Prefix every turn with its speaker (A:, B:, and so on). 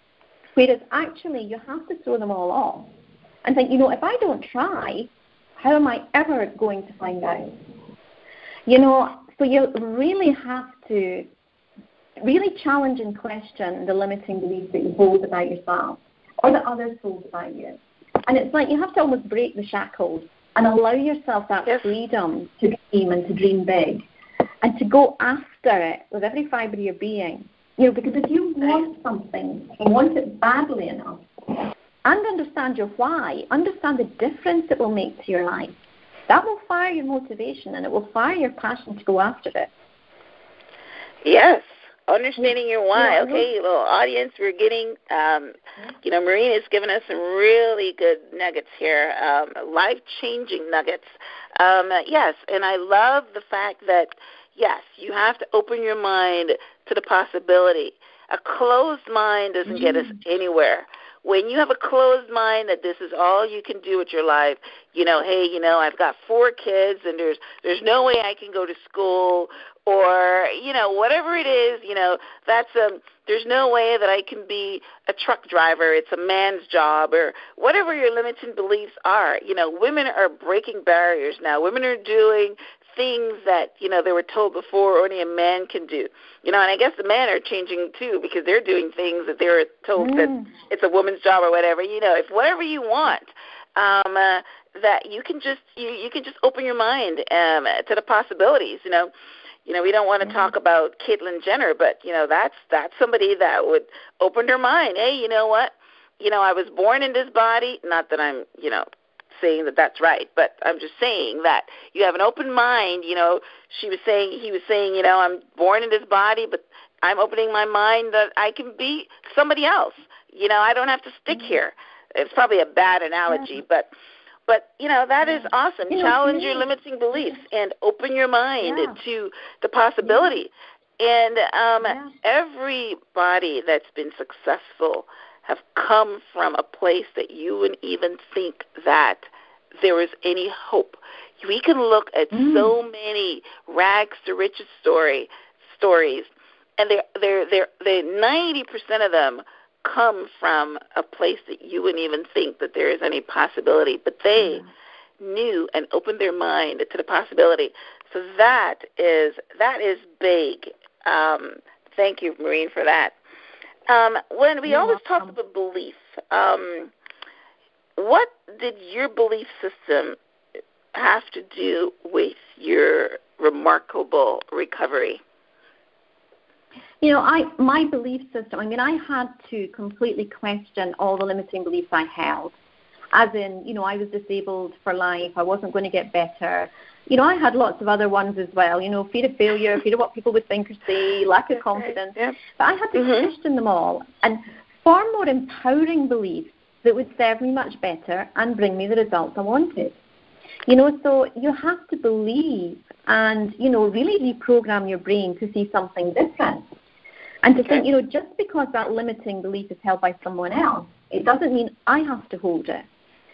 A: Whereas actually, you have to throw them all off and think, you know, if I don't try, how am I ever going to find out? You know, so you really have to really challenge and question the limiting beliefs that you hold about yourself or that others hold about you. And it's like you have to almost break the shackles and allow yourself that
B: yes.
A: freedom to dream and to dream big and to go after it with every fibre of your being. You know, because if you want something, you want it badly enough, and understand your why, understand the difference it will make to your life. That will fire your motivation and it will fire your passion to go after it.
B: Yes, understanding your why. Okay, little audience, we're getting, um, you know, Maureen has given us some really good nuggets here, um, life changing nuggets. Um, yes, and I love the fact that, yes, you have to open your mind to the possibility. A closed mind doesn't mm. get us mm. anywhere when you have a closed mind that this is all you can do with your life, you know, hey, you know, I've got four kids and there's there's no way I can go to school or you know whatever it is, you know, that's um there's no way that I can be a truck driver. It's a man's job or whatever your limiting beliefs are. You know, women are breaking barriers now. Women are doing things that you know they were told before only a man can do. You know, and I guess the men are changing too because they're doing things that they were told mm. that it's a woman's job or whatever. You know, if whatever you want, um, uh, that you can just you you can just open your mind um, to the possibilities. You know. You know, we don't want to mm talk about Caitlyn Jenner, but you know, that's that's somebody that would open her mind. Hey, you know what? You know, I was born in this body. Not that I'm, you know, saying that that's right, but I'm just saying that you have an open mind. You know, she was saying, he was saying, you know, I'm born in this body, but I'm opening my mind that I can be somebody else. You know, I don't have to stick mm-hmm. here. It's probably a bad analogy, yeah. but but you know that is awesome.
A: You
B: Challenge
A: know,
B: your limiting beliefs and open your mind
A: yeah.
B: to the possibility. And um,
A: yeah.
B: everybody that's been successful have come from a place that you wouldn't even think that there is any hope. We can look at
A: mm.
B: so many rags to riches story stories, and they're they're they're they ninety percent of them come from a place that you wouldn't even think that there is any possibility, but they mm. knew and opened their mind to the possibility. So that is that is big. Um, Thank you, Maureen, for that. Um, when we You're always welcome. talk about belief, um, what did your belief system have to do with your remarkable recovery?
A: You know, I my belief system. I mean, I had to completely question all the limiting beliefs I held. As in, you know, I was disabled for life. I wasn't going to get better. You know, I had lots of other ones as well. You know, fear of failure, fear of what people would think or say, lack of confidence. Yep. But I had to mm-hmm. question them all and far more empowering beliefs that would serve me much better and bring me the results I wanted. You know, so you have to believe and, you know, really reprogram your brain to see something different. And to think, you know, just because that limiting belief is held by someone else, it doesn't mean I have to hold it.